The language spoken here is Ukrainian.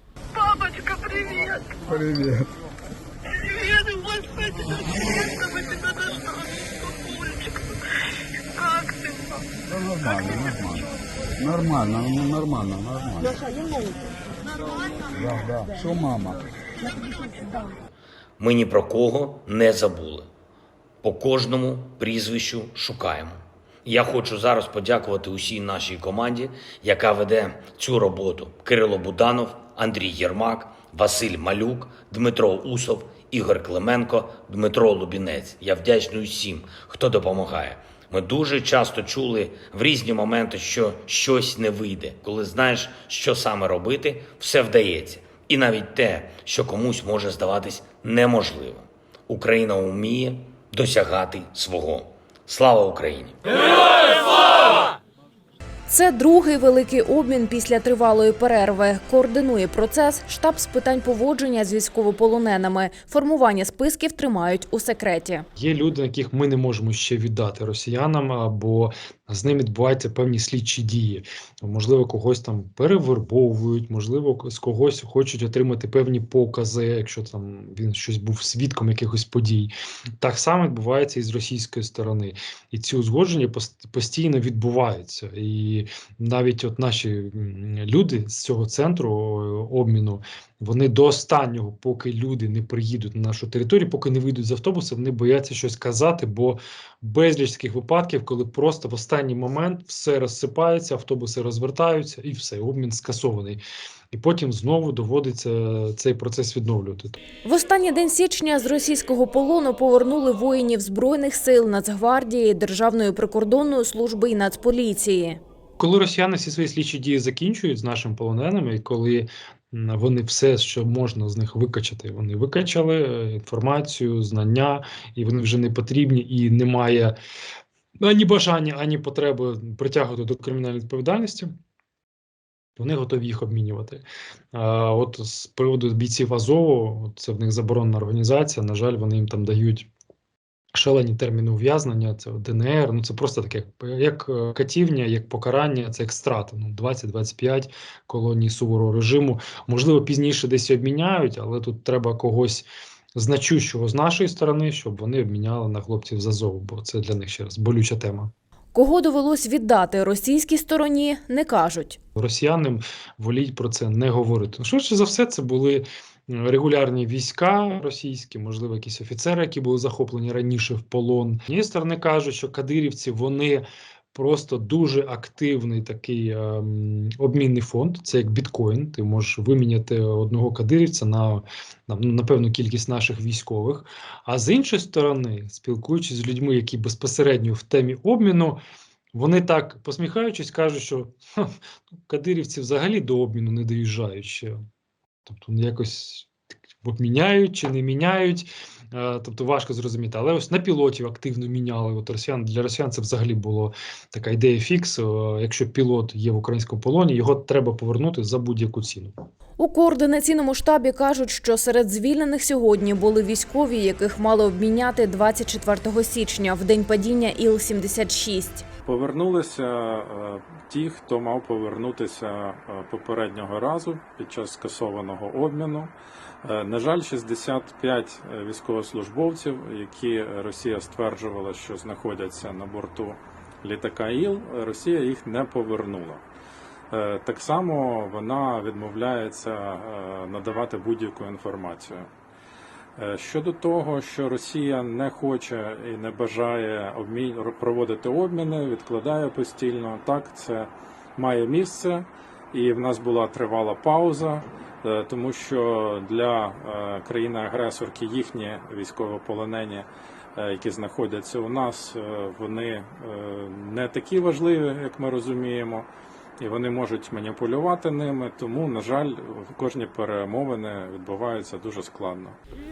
Папочка, привет! Привет. Привет, господи, наконец-то мы тебя нашли, папулечка. Как ты? Да нормально, нормально. Нормально, нормально. Що мама? Ми ні про кого не забули. По кожному прізвищу шукаємо. Я хочу зараз подякувати усій нашій команді, яка веде цю роботу: Кирило Буданов, Андрій Єрмак, Василь Малюк, Дмитро Усов, Ігор Клименко, Дмитро Лубінець. Я вдячний усім, хто допомагає. Ми дуже часто чули в різні моменти, що щось не вийде. Коли знаєш, що саме робити, все вдається. І навіть те, що комусь може здаватись неможливим. Україна вміє досягати свого. Слава Україні! Це другий великий обмін після тривалої перерви. Координує процес штаб з питань поводження з військовополоненими. Формування списків тримають у секреті. Є люди, яких ми не можемо ще віддати росіянам, або з ними відбуваються певні слідчі дії. Можливо, когось там перевербовують, можливо, з когось хочуть отримати певні покази, якщо там він щось був свідком якихось подій. Так само відбувається і з російської сторони. І ці узгодження постійно відбуваються. І навіть от наші люди з цього центру обміну. Вони до останнього, поки люди не приїдуть на нашу територію, поки не вийдуть з автобуса, вони бояться щось казати, бо безліч таких випадків, коли просто в останній момент все розсипається, автобуси розвертаються і все, обмін скасований. І потім знову доводиться цей процес відновлювати. В останній день січня з російського полону повернули воїнів збройних сил Нацгвардії, Державної прикордонної служби і Нацполіції. Коли росіяни всі свої слідчі дії закінчують з нашими полоненими, і коли вони все, що можна з них викачати, вони викачали е, інформацію, знання, і вони вже не потрібні, і немає ані бажання, ані потреби притягувати до кримінальної відповідальності. Вони готові їх обмінювати. А от з приводу бійців Азову, це в них заборонена організація. На жаль, вони їм там дають шалені терміни ув'язнення, це ДНР. Ну це просто таке, як е, катівня, як покарання, це як страта. Ну 20-25 колоній суворого режиму. Можливо, пізніше десь обміняють, але тут треба когось значущого з нашої сторони, щоб вони обміняли на хлопців з Азову, бо це для них ще раз болюча тема. Кого довелось віддати російській стороні, не кажуть. Росіянам воліть про це не говорити. Ну, Швидше за все, це були регулярні війська російські, можливо, якісь офіцери, які були захоплені раніше в полон. З однієї сторони кажуть, що кадирівці вони просто дуже активний такий ем, обмінний фонд. Це як біткоін. Ти можеш виміняти одного кадирівця на, на, певну кількість наших військових. А з іншої сторони, спілкуючись з людьми, які безпосередньо в темі обміну. Вони так посміхаючись кажуть, що «Ха, кадирівці взагалі до обміну не доїжджають ще. Тобто якось так, міняють чи не міняють. Е, Тобто важко зрозуміти. Але ось на пілотів активно міняли. От росіян для росіян це взагалі була така ідея фікс. Е, Якщо пілот є в українському полоні, його треба повернути за будь-яку ціну. У координаційному штабі кажуть, що серед звільнених сьогодні були військові, яких мали обміняти 24 січня в день падіння Іл-76. Повернулися е, ті, хто мав повернутися е, попереднього разу під час скасованого обміну. Е, На жаль, 65 військовослужбовців, які Росія стверджувала, що знаходяться на борту літака ІЛ, Росія їх не повернула. Так само вона відмовляється надавати будь-яку інформацію. Е, Щодо того, що Росія не хоче і не бажає обмін проводити обміни, відкладає постійно. Так, це має місце, і в нас була тривала пауза, е, тому що для е, країни-агресорки їхні військовополонені, які знаходяться у нас, вони не такі важливі, як ми розуміємо. І вони можуть маніпулювати ними. Тому, на жаль, кожні перемовини відбуваються дуже складно.